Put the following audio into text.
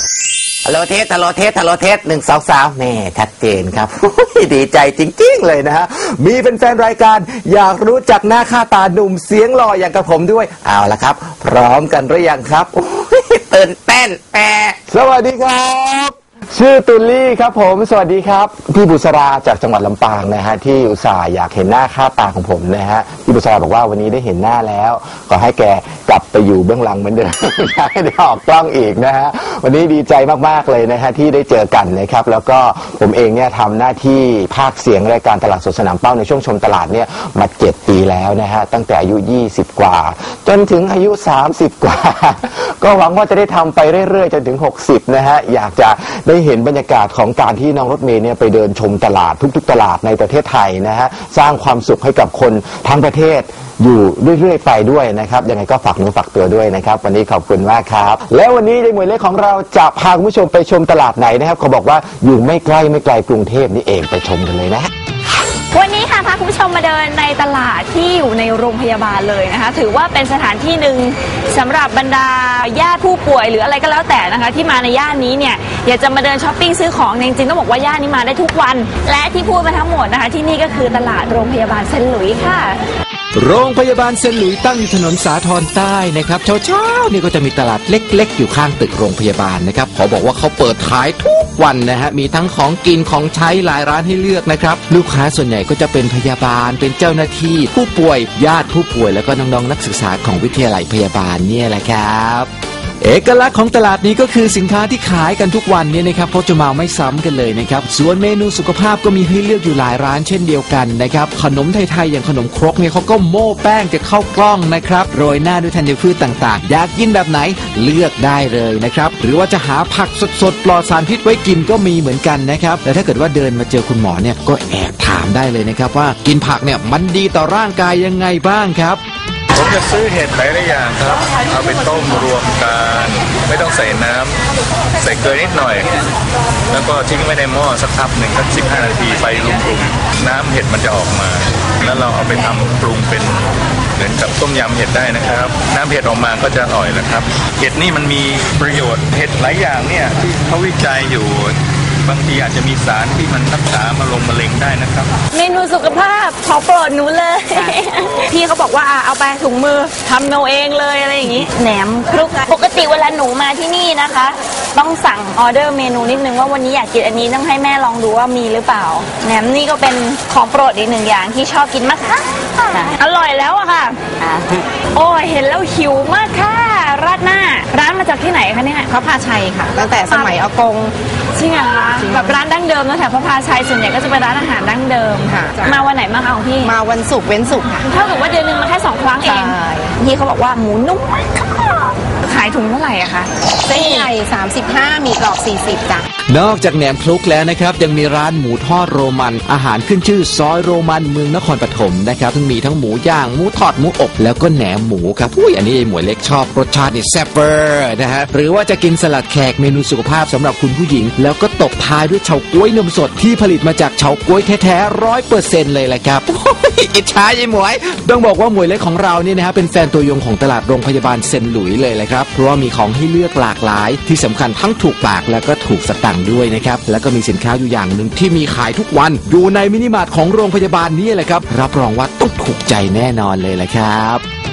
ฮัลโหลเทสฮัลโหลเทสฮัลโหลเทสหนึ่งสองสามแม่ชัดเจนครับ ดีใจจริง ๆ เลยนะฮะ มีแฟนๆรายการอยากรู้จักหน้าค่าตาหนุ่มเสียงหล่ออย่างกับผมด้วย เอาละครับ พร้อมกันหรือยังครับโอ้ยตื่นเต้นแปะสวัสดีครับ ชื่อตุลลี่ครับผม สวัสดีครับ พี่บุษราจากจังหวัดลำปางนะฮะที่อุตส่าห์อยากเห็นหน้าค่าตาของผมนะฮะพี่บุษราบอกว่าวันนี้ได้เห็นหน้าแล้ว ก็ให้แกกลับไปอยู่เบื้องหลังเหมือนเดิม อยากให้ได้ออกกล้องอีกนะฮะวันนี้ดีใจมากๆเลยนะฮะที่ได้เจอกันนะครับแล้วก็ผมเองเนี่ยทำหน้าที่ภาคเสียงรายการตลาดสดสนามเป้าในช่วงชมตลาดเนี่ยมาเจ็ดปีแล้วนะฮะตั้งแต่อายุ 20 กว่า จนถึงอายุ 30 กว่า ก็หวังว่าจะได้ทำไปเรื่อยๆ จนถึง 60นะฮะอยากจะได้เห็นบรรยากาศของการที่น้องรถเมย์เนี่ยไปเดินชมตลาดทุกๆ ตลาดในประเทศไทยนะฮะสร้างความสุขให้กับคนทั้งประเทศอยู่เรื่อยๆไปด้วยนะครับยังไงก็ฝากหนูฝากตัวด้วยนะครับ วันนี้ขอบคุณมากครับ แล้ววันนี้ในหมวยเล็กของเราจะพาคุณผู้ชมไปชมตลาดไหนนะครับเขาบอกว่าอยู่ไม่ใกล้ไม่ไกลกรุงเทพนี่เองไปชมกันเลยนะฮะ วันนี้ค่ะพาคุณผู้ชมมาเดินในตลาดที่อยู่ในโรงพยาบาลเลยนะคะ ถือว่าเป็นสถานที่หนึ่งสำหรับบรรดาญาติผู้ป่วยหรืออะไรก็แล้วแต่นะคะ ที่มาในย่านนี้เนี่ยอยากจะมาเดินช้อปปิ้งซื้อของเนี่ยจริงๆต้องบอกว่าย่านนี้มาได้ทุกวัน และที่พูดมาทั้งหมดนะคะ ที่นี่ก็คือตลาดโรงพยาบาลเซนต์หลุยส์ค่ะ โรงพยาบาลเซนหลุยตั้งอยู่ถนนสาทรใต้นะครับเช้าๆนี่ก็จะมีตลาดเล็กๆ อยู่ข้างตึกโรงพยาบาลนะครับขอบอกว่าเขาเปิดขายทุกวันนะฮะมีทั้งของกินของใช้หลายร้านให้เลือกนะครับลูกค้าส่วนใหญ่ก็จะเป็นพยาบาลเป็นเจ้าหน้าที่ ผู้ป่วยญาติผู้ป่วยแล้วก็น้องๆนักศึกษาของวิทยาลัยพยาบาลเนี่ยแหละครับ เอกลักษณ์ของตลาดนี้ก็คือสินค้าที่ขายกันทุกวันเนี่ยนะครับเพราะจะมาไม่ซ้ำกันเลยนะครับ ส่วนเมนูสุขภาพก็มีให้เลือกอยู่หลายร้านเช่นเดียวกันนะครับ ขนมไทยๆอย่างขนมครกเนี่ยเขาก็โม่แป้งจะเข้ากล้องนะครับ โรยหน้าด้วยธัญพืชต่างๆ อยากกินแบบไหนเลือกได้เลยนะครับ หรือว่าจะหาผักสดๆปลอดสารพิษไว้กินก็มีเหมือนกันนะครับแต่ถ้าเกิดว่าเดินมาเจอคุณหมอเนี่ยก็แอบถามได้เลยนะครับว่ากินผักเนี่ยมันดีต่อร่างกายยังไงบ้างครับ ผมจะซื้อเห็ดหลายๆอย่างครับ เอาไปต้มรวมกันไม่ต้องใส่น้ำใส่เกลือนิดหน่อย แล้วก็ทิ้งไว้ในหม้อสักพักหนึ่งสักสิบห้านาทีไฟลุมๆน้ำเห็ดมันจะออกมา แล้วเราเอาไปทำปรุงเป็นเหมือนกับต้มยำเห็ดได้นะครับ น้ำเห็ดออกมาก็จะอร่อยแล้วครับ เห็ดนี่มันมีประโยชน์เห็ดหลายอย่างเนี่ยที่เขาวิจัยอยู่ บางทีอาจจะมีสารที่มันรักษามะลงมะเร็งได้นะครับ เมนูสุขภาพของโปรดหนูเลย พี่เขาบอกว่าอะเอาไปถุงมือทำเอาเองเลยอะไรอย่างนี้แหนมคลุกปกติเวลาหนูมาที่นี่นะคะ ต้องสั่งออเดอร์เมนูนิดนึงว่าวันนี้อยากกินอันนี้ต้องให้แม่ลองดูว่ามีหรือเปล่าแหนมนี่ก็เป็นของโปรดอีกหนึ่งอย่างที่ชอบกินมากค่ะอร่อยแล้วอะค่ะ โอ้ยเห็นแล้วหิวมากค่ะ ราดหน้า ร้านมาจากที่ไหนคะเนี่ยพระพาชัยค่ะ ตั้งแต่สมัยอากง จริงเหรอคะแบบร้านดั้งเดิมนะแถวพระพาชัยส่วนใหญ่ก็จะเป็นร้านอาหารดั้งเดิมค่ะ มาวันไหนมางคะของพี่มาวันศุกร์เว้นศุกร์ค่ะ เท่ากับว่าเดือนหนึ่งมาแค่สองครั้งเองใช่พี่เขาบอกว่าหมูนุ่มมากค่ะขายายถุงเท่าไหร่อะคะเส้นใหญ่35 มีกรอบ 40จ้ะนอกจากแหนมคลุกแล้วนะครับ ยังมีร้านหมูทอดโรมัน อาหารขึ้นชื่อซอยโรมันเมืองนครปฐมนะครับทั้งมีทั้งหมูย่างหมูทอดหมูอบแล้วก็แหนมหมูครับอุ้ยอันนี้ไอ้หมวยเล็กชอบรสชาตินี่แซ่บเบอร์นะฮะหรือว่าจะกินสลัดแขกเมนูสุขภาพสำหรับคุณผู้หญิง แล้วก็ตบท้ายด้วยเฉาก๊วยนมสดที่ผลิตมาจากเฉาก๊วยแท้ๆร้อยเปอร์เซ็นต์เลยแหละครับโอ้ยอิจฉาไอ้หมวย ต้องบอกว่าหมวยเล็กของเราเนี่ยนะฮะเป็นแฟนตัวยงของตลาดโรงพยาบาลเซนหลุยเลยแหละครับเพราะว่ามีของให้เลือกหลากหลาย ที่สำคัญทั้งถูกปากแล้วก็ถูกสตังค์ด้วยนะครับ แล้วก็มีสินค้าอยู่อย่างหนึ่งที่มีขายทุกวัน อยู่ในมินิมาร์ทของโรงพยาบาลนี่แหละครับ รับรองว่าต้องถูกใจแน่นอนเลยแหละครับ